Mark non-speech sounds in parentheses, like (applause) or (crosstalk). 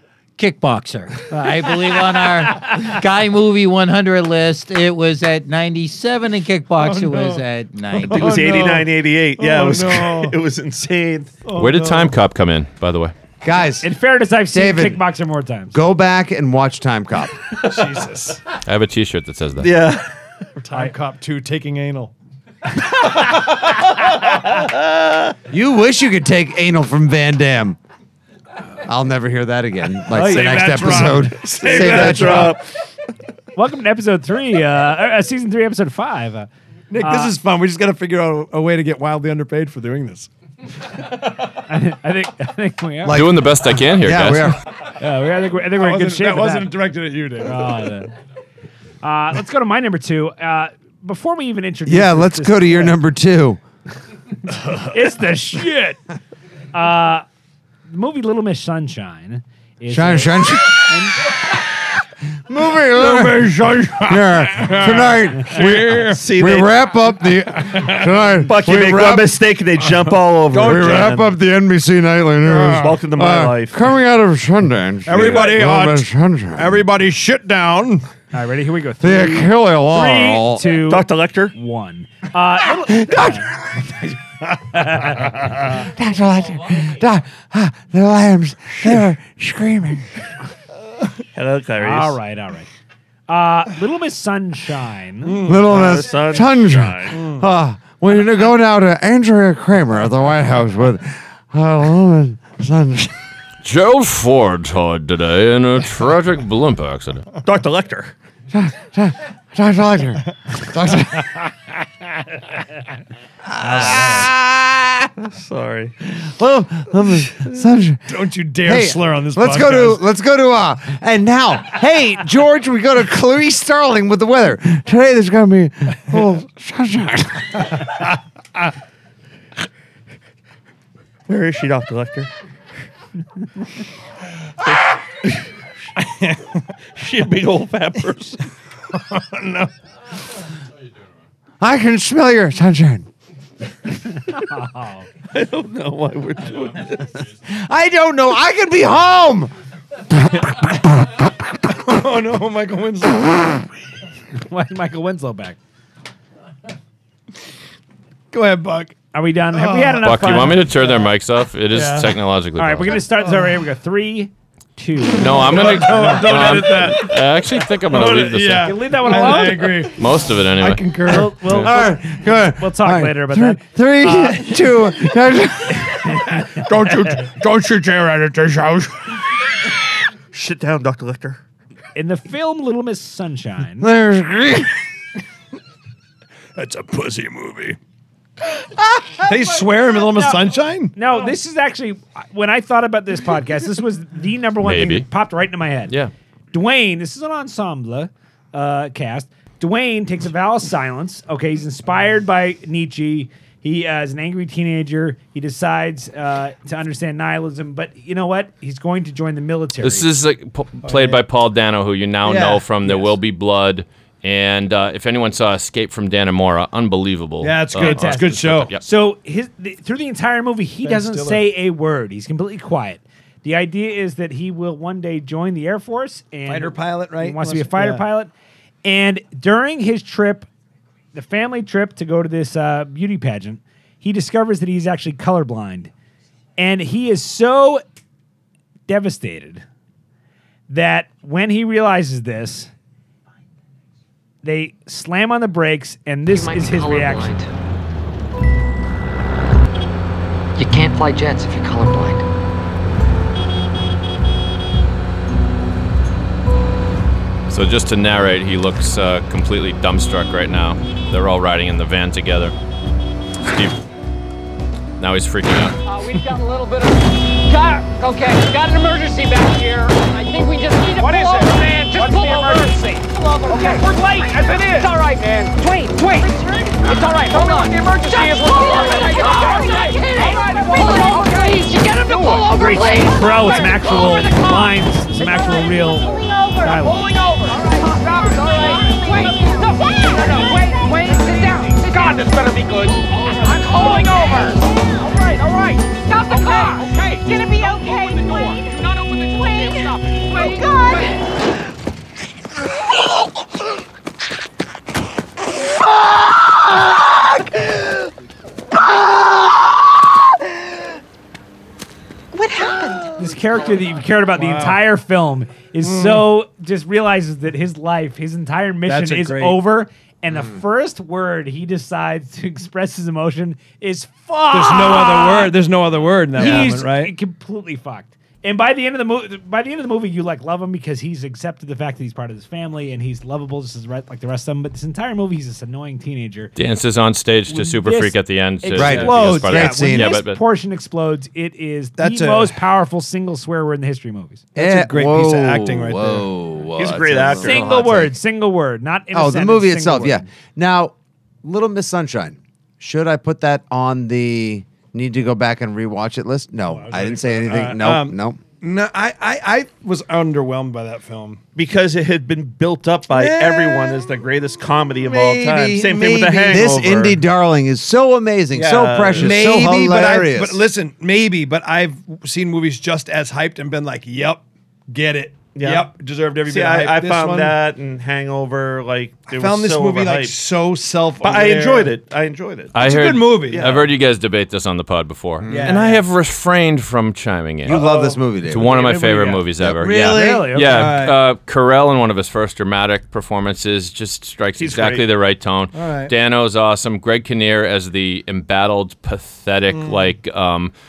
Kickboxer. (laughs) I believe on our Guy Movie 100 list, it was at 97 and Kickboxer Oh, no. was (laughs) at 90. It was 89, 88. Yeah, Oh, it was no. (laughs) it was insane. Oh, Oh, Where did Time Cop come in, by the way? guys. In fairness, I've seen David. Kickboxer more times. Go back and watch Time (laughs) Cop. (laughs) Jesus. (laughs) I have a T-shirt that says that. Time Cop 2 taking anal. You wish you could take anal from Van Damme. I'll never hear that again. (laughs) Like Save the next that drop. (laughs) episode. Save that Welcome to episode three, uh, uh, season three, episode five. Uh, Nick, this uh, is fun. We just got to figure out a, a way to get wildly underpaid for doing this. (laughs) I think I think we are Doing the best I can here, guys. (laughs) Yeah, we are. I think we're, I think That we're in good wasn't- shape. That with wasn't directed at you, Dave. Oh, that. Uh, let's go to my number two. Uh, before we even introduce, Yeah, this- let's this go to your clip, number two. (laughs) It's the shit. Uh, the movie Little Miss Sunshine. Is Shine, a- shine, (laughs) shine. Movie Little Miss Sunshine. (laughs) Yeah. Tonight, we, See, we they- wrap up the. Tonight, Fuck, you we make wrap- one mistake and they jump all over. we wrap up the NBC Nightly News. Uh, Welcome to my life. Coming out of Sundance. Everybody Little on- Miss Sunshine. Everybody, shit down. All right, ready? Here we go. The Achille Laurel. Three, two, Dr. Lecter? One. Uh, Uh, (laughs) Dr. Lecter. Doc, ah, the lambs, they were screaming. Hello, Clarice. all right, all right. Uh, Little Miss Sunshine. Hmm. Hmm. Little Miss Sunshine. Uh, we're gonna go now to Andrea Kramer at the White House with uh, Little Miss Sunshine. Gerald Ford died today in (laughs) a tragic blimp accident. Dr. Lecter. Dr. Lecter. Dr. (laughs) Sorry. Little, Little Miss Sunshine. Don't you dare Hey, slur on this. Let's go to let's go to uh and now hey George we go to Clarice Starling with the weather today. There's gonna be oh (laughs) sunshine. Oh, Where is she, Dr. Lecter? (laughs) she a (laughs) big old fat person. no. I can smell your sunshine. (laughs) I don't know why we're doing this. I don't know. I could be home. oh no, Michael Winslow. (laughs) Why is Michael Winslow back? Go ahead, Buck. Are we done? Have we had enough Buck, fun? you (laughs) want me to turn their mics off? It is Yeah. technologically All right, we're possible. gonna start this over here. We go three, two. No, (laughs) I'm gonna. um, No, no, I'm- I actually think I'm gonna leave this. yeah. in. You leave that one I- alone. I agree. Most of it anyway. We'll, we'll, Yeah. All right, good. We'll talk All right, later about three- that. three, Uh, (laughs) two, (laughs) don't you don't you dare edit this house. Shit down, Dr. Lecter. In the film Little Miss Sunshine, There's green. (laughs) That's a pussy movie. they swear in Little Miss No. Sunshine. No, this is actually when I thought about this podcast. This was the number one Maybe. thing that popped right into my head. Yeah. Dwayne, this is an ensemble uh, cast. Dwayne takes a vow of silence. Okay, he's inspired by Nietzsche. He uh, is an angry teenager. He decides uh, to understand nihilism, but you know what? He's going to join the military. This is like, p- Oh, played by Paul Dano, who you now Yeah. know from There Will Be Blood. And uh, if anyone saw Escape from Dannemora, unbelievable. Yeah, it's uh, good. It's a good artist. show. Yep. So his the, through the entire movie, he Ben doesn't Stiller. say a word. He's completely quiet. The idea is that he will one day join the Air Force and Fighter pilot, right? He wants to be Must- a fighter yeah. pilot. And during his trip, the family trip to go to this uh, beauty pageant, he discovers that he's actually colorblind, and he is so devastated that when he realizes this, they slam on the brakes, and this is his reaction. You can't fly jets if you're colorblind. So just to narrate, he looks uh, completely dumbstruck right now. They're all riding in the van together. Steve. Now he's freaking out. Uh, we've got a little bit of. Got, okay, got an emergency back here. I think we just need to pull over, man. Just pull over. emergency? Pull over. Okay, we're late. As it is. It's all right, man. Wait, wait. It's all right. Hold on. The emergency is. We're Get him to pull over, please. Bro, it's an actual lines. It's an actual real dialogue. Pulling over. All right, Robert. All right. Wait. No, no, no. Wait, wait. Sit down. Sit God, this better be good. I'm pulling over. All right, all right. Stop the car. Okay. It's gonna be okay. Open the door. Do not open the door. Wait. Stop. Wait. Oh God. What happened? This character that you've cared about the entire Mm. film is so just realizes that his life, his entire mission That's a is great- over, And the Mm. first word he decides to (laughs) express his emotion is fuck. There's no other word. There's no other word in that He's moment, right? completely fucked. And by the end of the movie, by the end of the movie, you like love him because he's accepted the fact that he's part of this family and he's lovable just as right like the rest of them. But this entire movie, he's this annoying teenager. Dances on stage to When Super this Freak at the end. To, explodes, to be yeah, as part of that. When Yeah, this but, but portion explodes, it is That's the a- most powerful single swear word in the history of movies. That's a great piece of acting right Eh, whoa, there. whoa, He's a great that's a- actor. Single Hot word, single word, not in a Oh, the sentence, movie single itself. word. Yeah. Now, Little Miss Sunshine. Should I put that on the need to go back and rewatch it list? No, I didn't say anything. Uh, no, um, no. No, I, I, I was underwhelmed by that film. because it had been built up by Yeah. everyone as the greatest comedy of all time. Same thing with the maybe. This Hangover. indie darling is so amazing, so Yeah. precious, maybe, so but, I, hilarious. but listen, maybe, but I've seen movies just as hyped and been like, "Yep, get it. Yeah. Yep, deserved every See, bit." of hype. I, I This found one- that and Hangover like it I found was this so movie like overhyped. so self-aware. But I enjoyed it. I enjoyed it. I It's a heard, good movie. Yeah. I've heard you guys debate this on the pod before, Yeah. and I have refrained from chiming in. You love this movie, David. It's one of my Everybody favorite got it. movies Yep. ever. Really? Yeah. Really? Okay. Yeah. All Uh, Carell in one of his first dramatic performances just strikes exactly great. the right tone. All right. Dano's awesome. Greg Kinnear as the embattled, pathetic, Mm. like um,